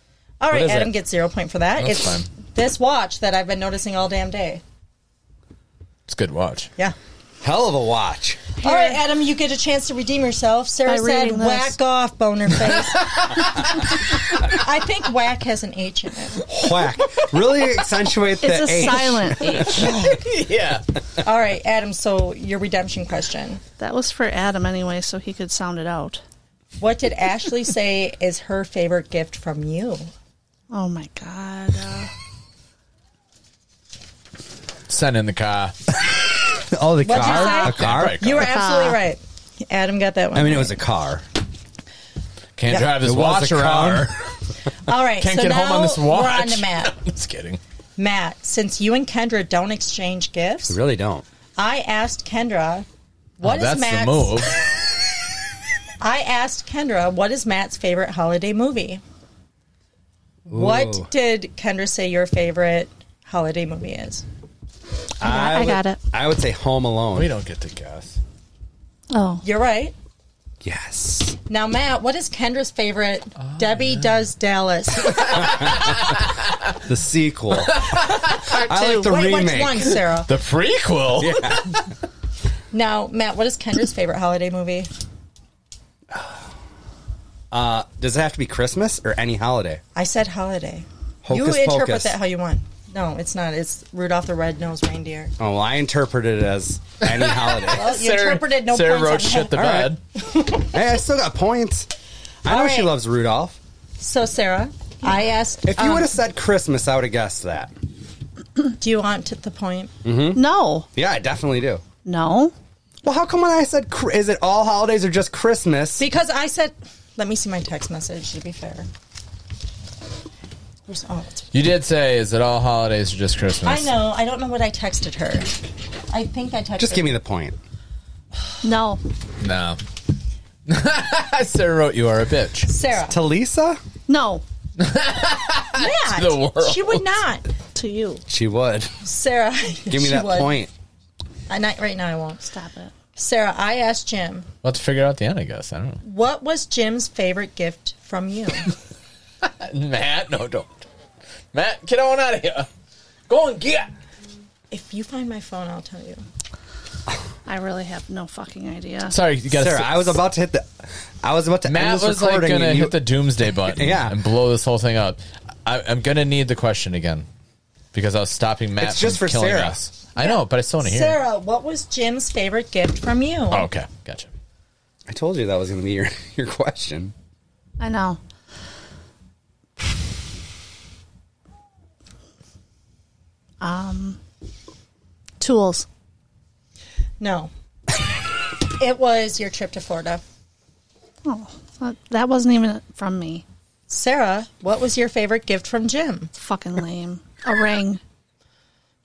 All right, is Adam it? gets zero point for that. That's it's fine. this watch that I've been noticing all damn day. it's a good watch. Yeah. Hell of a watch. All right, Adam, you get a chance to redeem yourself. Sarah By said, reading this. "Whack off, boner face." I think "whack" has an H in it. Whack. Really accentuate the It's a H. silent H. Yeah, All right, Adam. So your redemption question: That was for Adam anyway, so he could sound it out. What did Ashley say is her favorite gift from you? Oh my god. Uh, send in the car. Oh, the What'd you car? say? A car? You were Fuck. absolutely right. Adam got that one. I mean, it was a car. Can't Yeah. drive this It was watch a car. around. All right, Can't so get now home on this watch. we're on to Matt. Just kidding. Matt, since you and Kendra don't exchange gifts, I really don't. I asked Kendra, what Oh, is that's Matt's the move. I asked Kendra, what is Matt's favorite holiday movie? Ooh. What did Kendra say your favorite holiday movie is? I would- got it. I would say Home Alone. We don't get to guess. Oh, You're right. Yes. Now, Matt, what is Kendra's favorite? Debbie Does Dallas. The sequel. I like the Wait, which remake. one, Sarah? The prequel. Now, Matt, what is Kendra's favorite holiday movie? Does it have to be Christmas or any holiday? I said holiday. you Hocus interpret Pocus. that how you want. No, it's not. It's Rudolph the Red-Nosed Reindeer. Oh, well, I interpreted it as any holiday. Well, you interpreted no Sarah points wrote on shit that. the bed. hey, I still got points. I know All she right. loves Rudolph. So, Sarah, I asked If you um, would have said Christmas, I would have guessed that. Do you want to the point? Hmm? no. Yeah, I definitely do. No. Well, how come when I said, cr- is it all holidays or just Christmas? Because I said, let me see my text message to be fair. Where's- oh, it's- You did say, is it all holidays or just I Christmas? know. I don't know what I texted her. I think I texted Just give me the point. No. No. Sarah wrote, you are a bitch. Sarah. To Lisa? No. Matt, the world. She would not. To you. She would. Sarah. Give me she that would. point. I, not, right now, I won't. Stop it. Sarah, I asked Jim, We'll have to figure out the end, I guess. I don't what was Jim's favorite gift from you? know. Matt, no, don't. Matt, get on out of here. Go and get. if you find my phone, I'll tell you. I really have no fucking idea. Sorry, you got Sarah, I was about to hit the. I was about to end Matt this was like recording. going to and you- hit the doomsday button Yeah. and blow this whole thing up. I, I'm going to need the question again because I was stopping Matt It's just from for killing Sarah. us. I know, but I still want to hear. it. Sarah, what was Jim's favorite gift from you? Oh, okay, gotcha. I told you that was going to be your, your question. I know. Um, tools. No. it was your trip to Florida. Oh, that- that wasn't even from me. Sarah, what was your favorite gift from Jim? It's fucking lame. A ring.